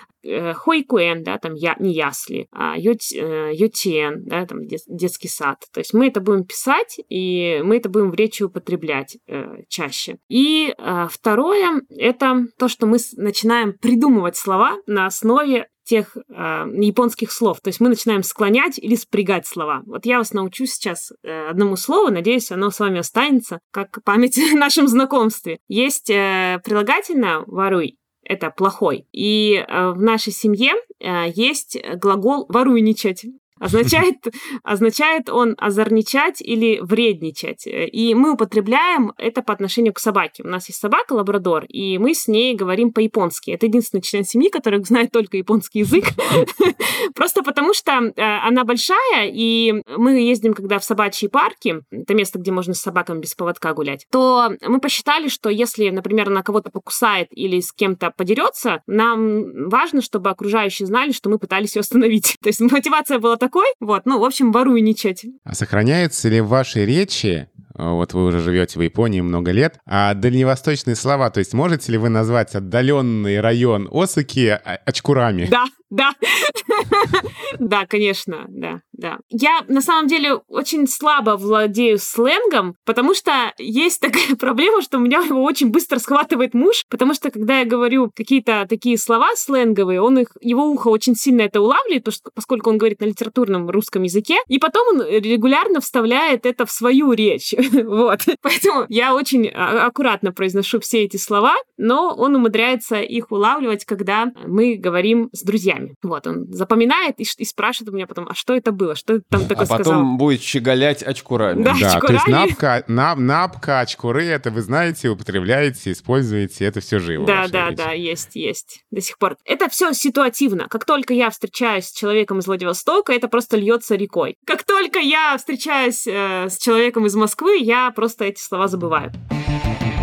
Э, Хуйкуэн, да, там я, не ясли, а э, да, там дет, детский сад. То есть мы это будем писать, и мы это будем в речи употреблять э, чаще. И э, второе, это то, что мы начинаем придумывать слова на основе тех э, японских слов. То есть мы начинаем склонять или спрягать слова. Вот я вас научу сейчас э, одному слову, надеюсь, оно с вами останется как память в нашем знакомстве. Есть э, прилагательное «воруй», это плохой. И э, в нашей семье э, есть глагол «воруйничать». Означает, означает он озорничать или вредничать. И мы употребляем это по отношению к собаке. У нас есть собака лабрадор, и мы с ней говорим по-японски. Это единственный член семьи, который знает только японский язык. Просто потому что э, она большая, и мы ездим, когда в собачьи парки, это место, где можно с собаками без поводка гулять, то мы посчитали, что если, например, она кого-то покусает или с кем-то подерется, нам важно, чтобы окружающие знали, что мы пытались ее остановить. То есть мотивация была такой, вот, ну, в общем, воруйничать. А сохраняется ли в вашей речи вот вы уже живете в Японии много лет. А дальневосточные слова, то есть можете ли вы назвать отдаленный район Осаки очкурами? Да, да. да, конечно, да, да. Я на самом деле очень слабо владею сленгом, потому что есть такая проблема, что у меня его очень быстро схватывает муж, потому что когда я говорю какие-то такие слова сленговые, он их, его ухо очень сильно это улавливает, поскольку он говорит на литературном русском языке, и потом он регулярно вставляет это в свою речь. вот. Поэтому я очень а, аккуратно произношу все эти слова, но он умудряется их улавливать, когда мы говорим с друзьями друзьями. Вот, он запоминает и, и спрашивает у меня потом, а что это было, что ты там такое сказал? А потом сказал? будет щеголять очкурами. Да, да очкурами. то есть напка, нап, напка, очкуры, это вы знаете, употребляете, используете, это все живо. Да, да, речи. да, есть, есть, до сих пор. Это все ситуативно. Как только я встречаюсь с человеком из Владивостока, это просто льется рекой. Как только я встречаюсь э, с человеком из Москвы, я просто эти слова забываю.